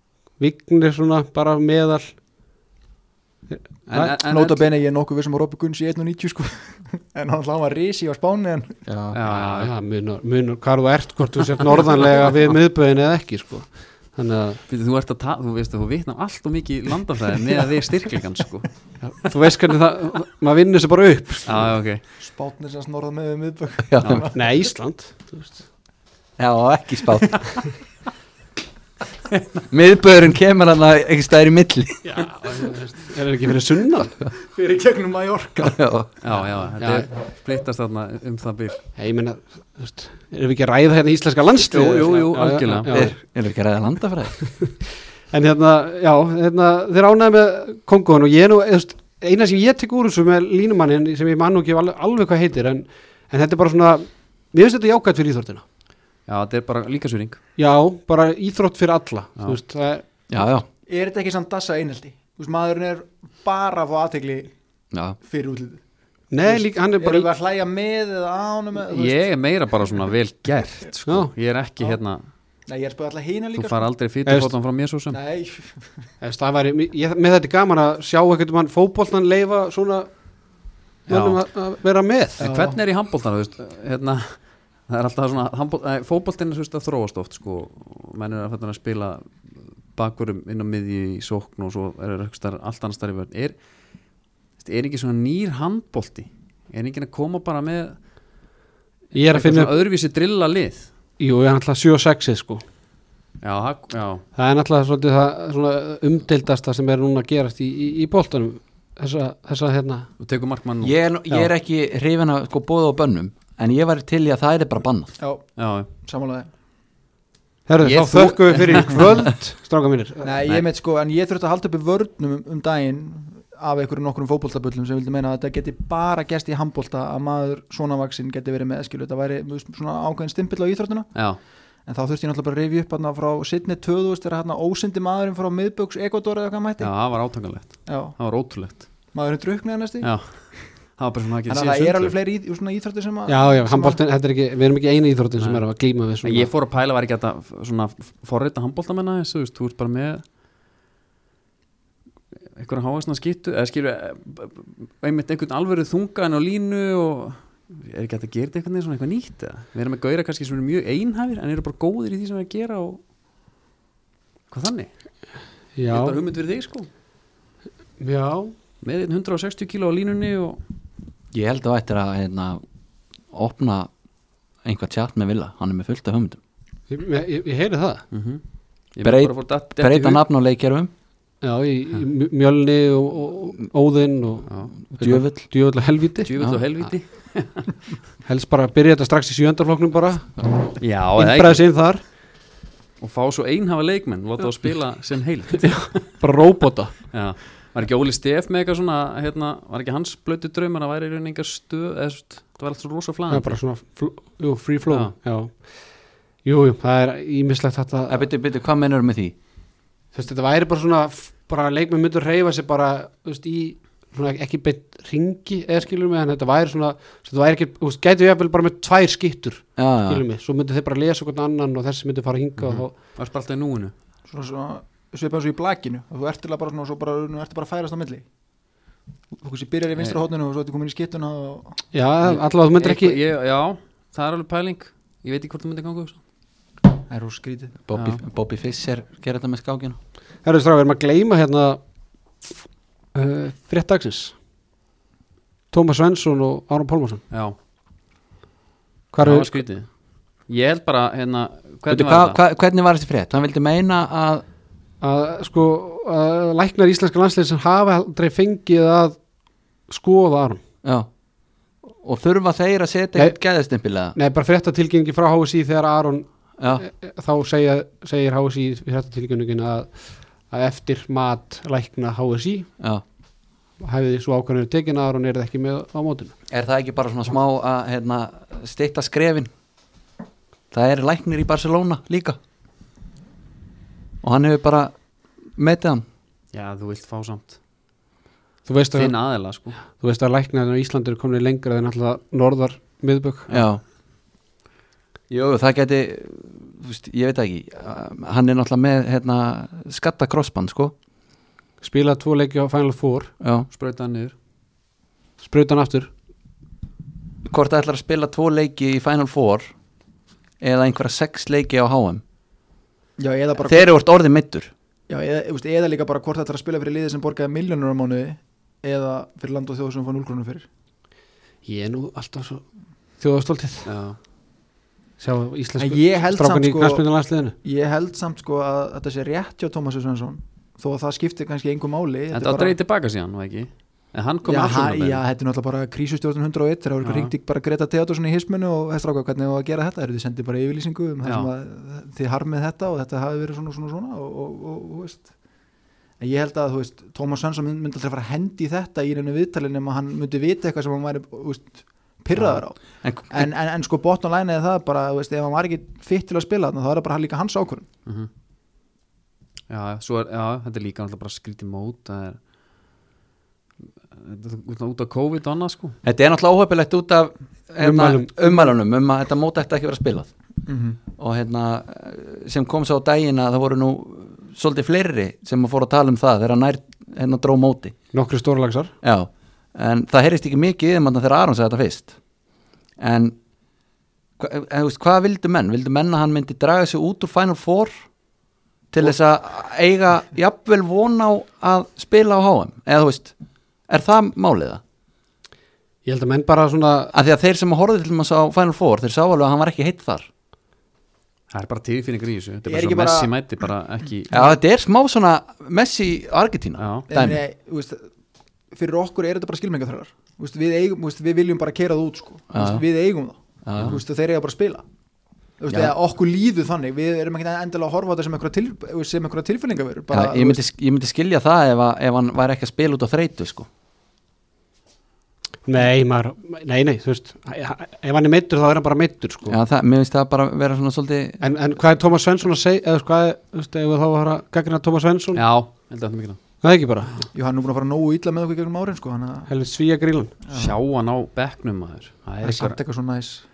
vignir svona bara meðal en, en, en, Nóta bene ég er nokkuð við sem að Robby Gunn sé 1,90 sko en hann hann var risi á Spáni en Já, já, já, já, munur, munur hvað þú ert, hvort þú sért norðanlega við miðböðin eða ekki, sko þannig að Fyrir, þú ert að tala, þú veist að þú vitnar allt og mikið landafræði með að þið styrklingan sko þú veist hvernig það, maður vinnur þessu bara upp Já, ah, ok Spátnir sem snorða með við miðbögg Já, Nei, Ísland þú veist. já ekki spátt Miðböðurinn kemur hann að ekki stæðir í milli Já, þú veist, er það ekki fyrir sunnan Fyrir gegnum Mallorca Já, Já, já, þetta Já. er splittast þarna um það byrj Nei, ég meina, þú veist, erum við ekki að ræða hérna íslenska landslið Jú, jú, jú, algjörlega. þeir eru ekki að ræða landafræði En hérna, já, hérna, þeir ánæði með Kongoðan og ég er nú, eðust, eina sem ég tek úr þessu með línumannin sem ég mann og ekki alveg, alveg hvað heitir en, en þetta er bara svona, mér finnst þetta jákvæmt fyrir íþróttina. Já, þetta er bara líkasýring Já, bara íþrótt fyrir alla, Já. þú veist, það er, Já, já, Er þetta ekki samt dassa einhaldi? Þú veist, maðurinn er bara að fá aðtegli já fyrir útlitið nei, líka, hann er Erum við bara, að hlæja með eða á honum eða, þú veist? Ég er meira bara svona vel gert sko. Ég er ekki hérna, Nei, ég er spöðið alltaf hína þú líka sko. far um. aldrei fyrirfótan frá mér svo sem Nei, eðust, það væri, ég, með þetta er gaman að sjá ekkert um hann fótboltan leifa svona, Já. mönnum að, að vera með. En hvernig er í handbóltan, þú veist, hérna Það er alltaf svona, handbol, nei, fótboltinn er þú veist að þróast oft sko Menn er að, fara að spila bakurum inn á miðju í sókn og svo er star, allt annars þar í vörn Er, er ekki svona nýr handbólti? Er ekki að koma bara með Ég er að finna, svona öðruvísi drilla lið? jú, ég er náttúrulega 7 og 6 sko. Já, það- já, Það er náttúrulega svolítið það svona umdeildasta sem er núna að gerast í, í, í boltanum, þessa, þessa hérna, þú tekur markmann nú Ég er, nú- ég er ekki hrifin að sko bóða á bönnum en ég væri til í að það er bara bannað já, Já, já. samanlega Herðu, Ég þá þú- þökkum við fyrir í kvöld, stráka mínir. Nei, ég meit sko, en ég þurfti að halda upp í vörnum um, um daginn af einhverjum nokkrum fótboltabullum sem vildi meina að þetta geti bara gæst í handbolta að maður svona vaksinn geti verið með skilu, þetta væri þú veist, svona ákveðin stimpill á íþróttuna já, en þá þurfti ég náttúrulega bara að rifja upp hana, frá sittni 2000 þegar hann ósindi maðurinn frá miðböks Ekvator eða hvað hann já, mætti það var átangalegt Já, Það var ótrúlegt maðurinn druknaði næstu Já, það var bara svona ekki Þannig að það er alveg fleiri í, svona íþróttir sem að Já, já, handbóltin, þetta er ekki, við erum ekki eina íþróttin sem Nei. er að glíma við svona. Ég fór að pæla var ekki að þetta f- svona f- forrita handbóltamenna þessu, þú veist, þú ert bara með einhverja hávaksna skýttu eða skilur eh, b- b- einmitt einhvern alvöru þunga en á línu og er ekki hægt að gera þetta einhvern veginn svona eitthvað nýtt eða? Við erum með gauðra kannski sem eru mjög einhæfir en eru bara góðir í því sem við að gera og hvað þannig? Ég já, er bara hugmynd fyrir þig sko já, með einn 160 kíló á línunni og Ég held að ættir að hérna, opna einhvað tjátt með Villa hann er með fullt af höfundum ég, ég, ég heyri það. mm Mhm. -hmm. Breyt- Breyta nafn á leikjörfum, Já, í, í Mj- mjölni og, og, og óðinn og djöfull djöfull og helviti. Djúvill og helviti Helst bara að byrja þetta strax í sjöndafloknum bara, Já, eða innbreðs inn þar, ekki. og fá svo einhafa leikmenn láta þá spila sem heilt bara róbota. Já. Var ekki Óli Stef með eitthvað svona hérna, var ekki hans blötu draumar að væri í raun engar stöð eða þú veist, það var allt svo rosa Það flæðan er bara svona, fl jú, free flow, já. Jú, jú, það er ímislegt þetta. Eh, Byrju, byrju, hvað mennur með því? þú veist, þetta væri bara svona f- bara leikmenn myndur reyfa sér bara þú veist, í svona ekki beint ringi eða skilur mig, en þetta væri svona svo þetta væri ekki, þú veist, gætu ég bara með tvær skittur Já, já, skilur mig, svo myndu þeir bara lesa okkur annan og þessi myndu fara hinga mm og Það var bara alltaf í núinu svona, svona svipað eins og í blakinu og þú ert til að bara svona, svo bara, nú ertu bara að færast á milli þú veist, ég byrjar í vinstra hótninu og svo ertu komin í skittuna og þá, já, allavega þú myndir ekki Eitthvað- ég, Já, það er alveg pæling Ég veit ekki hvort það myndi ganga þessu. það er úr skrítið Bobby, Já. Bobby Fischer gerir þetta með skákina herru strá, við erum að gleyma hérna uh, frétt dagsins Tómas Svensson og Árum Pálmarsson Já, hvað það eru, var skrítið Ég held bara, hérna, hvernig Byrju, var hva, það? hva, Hvernig var þessi frétt? Hann vildi meina að að sko að læknar íslenska landslið sem hafa aldrei fengið að skoða Árum já, og þurfa þeir að setja Nei. eitt gæðastimpilega Nei, bara fréttatilkynningi frá HSI þegar Aron eh, Já, þá segja, segir HSI í fréttatilkynningin að, að eftir mat lækna HSI já hefði svo ákvæmur tekin að Aron er ekki með á mótinu. Er það ekki bara svona smá að hérna, stitta skrefin? Það er læknir í Barcelona líka og hann hefur bara metið hann Já, þú vilt fá samt Þú veist að, Þinn aðeila, sko þú veist að læknaðin á Íslandi eru komin lengra en alltaf norðar miðbökk. Já Jú, það geti þú veist, ég veit það ekki, Uh, hann er náttúrulega með hérna, skatta krossband sko Spila tvo leiki á Final Four, Já. Sprautaði niður sprautan aftur. Hvort það ætlar að spila tvo leiki í Final Four eða einhverja sex leiki á HM Já, eða bara þegar þú ert orðið meittur Já, eða, þú veist, eða líka bara hvort þetta er að spila fyrir liðið sem borgaði miljónur á mánuði eða fyrir land og þjóð sem fá 0 krónum fyrir Ég er nú alltaf svo þjóðastoltið Já, Sjá íslensku En ég held strákan samt, í sko- knarspindalandsliðinu Ég held samt sko að þetta sé rétt hjá Tómasi Svensson þó að það skiptir kannski engu máli en það dreif tilbaka síðan, var ekki? En hann kom já, aftur ha, með já, þetta er náttúrulega bara krísustjórnum 101 þegar Já. okkur hringdi bara Greta Theodorsson í hisminu og þessi ráka hvernig var að gera þetta þeir sendi bara yfirlýsingu um það Já. sem að þið harmið þetta og þetta hafi verið svona og svona, og svona og, og, og, og veist en ég held að þú veist, Tómas Svensson mynd- myndi aldrei fara að hendi í þetta í nefnum viðtalin nema hann myndi vita eitthvað sem hann væri þú veist, pyrraður á en, en, en, en sko bottom line er það bara þú veist, ef hann var ekki fitt til að spila þarna þá er það bara líka hans ákvörðun Mhm. Já, svo er, já, þetta er líka alltaf bara skrítið mót það er þetta er út- út af COVID og annað sko þetta er náttúrulega óhefilegt út af hérna, Ummælum. ummælunum um að þetta mót ætti ekki að vera spilað mm Mhm. -hmm. og hérna sem kom svo á daginn að það voru nú svolítið fleiri sem að fóru að tala um það þegar nær hérna dró móti Nokkru stórlagsar Já, en það heyrist ekki mikið um þarna þegar Aron sagði þetta fyrst en, hva, en þú veist, hvað vildu menn? Vildu menn að hann myndi draga sig út úr Final Four til þess að eiga jafnvel von á að spila á HM eða þú veist, er það máliða? Ég held að menn bara svona Af því að þeir sem horfðu til maður á Final Four þeir sá alveg að hann var ekki heitt þar það er bara tilfinningar í þessu þetta Er er bara ekki svo messi bara- mæti bara ekki Já, þetta er smá svona Messi Argentina Já. En, dæmi. nei, þú veist, fyrir okkur er þetta bara skilmengaþrælar við, eigum- þú veist, við viljum bara keira það út sko. Þú veist, já. við eigum Já, já. það Vist, þeir eiga bara að spila Þú veist, Já. eða, okkur líður þannig við erum ekki endilega að horfa á þetta sem einhverja til, sem einhverja tilfinningaverur bara, Já, ég, myndi, ég myndi skilja það ef, að, ef hann væri ekki að spila út á þreytu sko. Nei, maður, nei, nei, þú veist Ef hann er meittur þá er hann bara meittur sko. Já, það, mér finnst það bara vera svona svolítið en, en hvað er Tómas Svensson að segja eða hvað er, þú veist, ef við þá var að gagnina Tómas Svensson já, held að þetta mikilvægt Það er ekki bara, Jú, hann er nú búin að fara nógu illa með okkur gegnum árin sko, hann að helvið svíja grílan sjá hann á bekknum maður það það er er samt eitthvað, eitthvað svo næs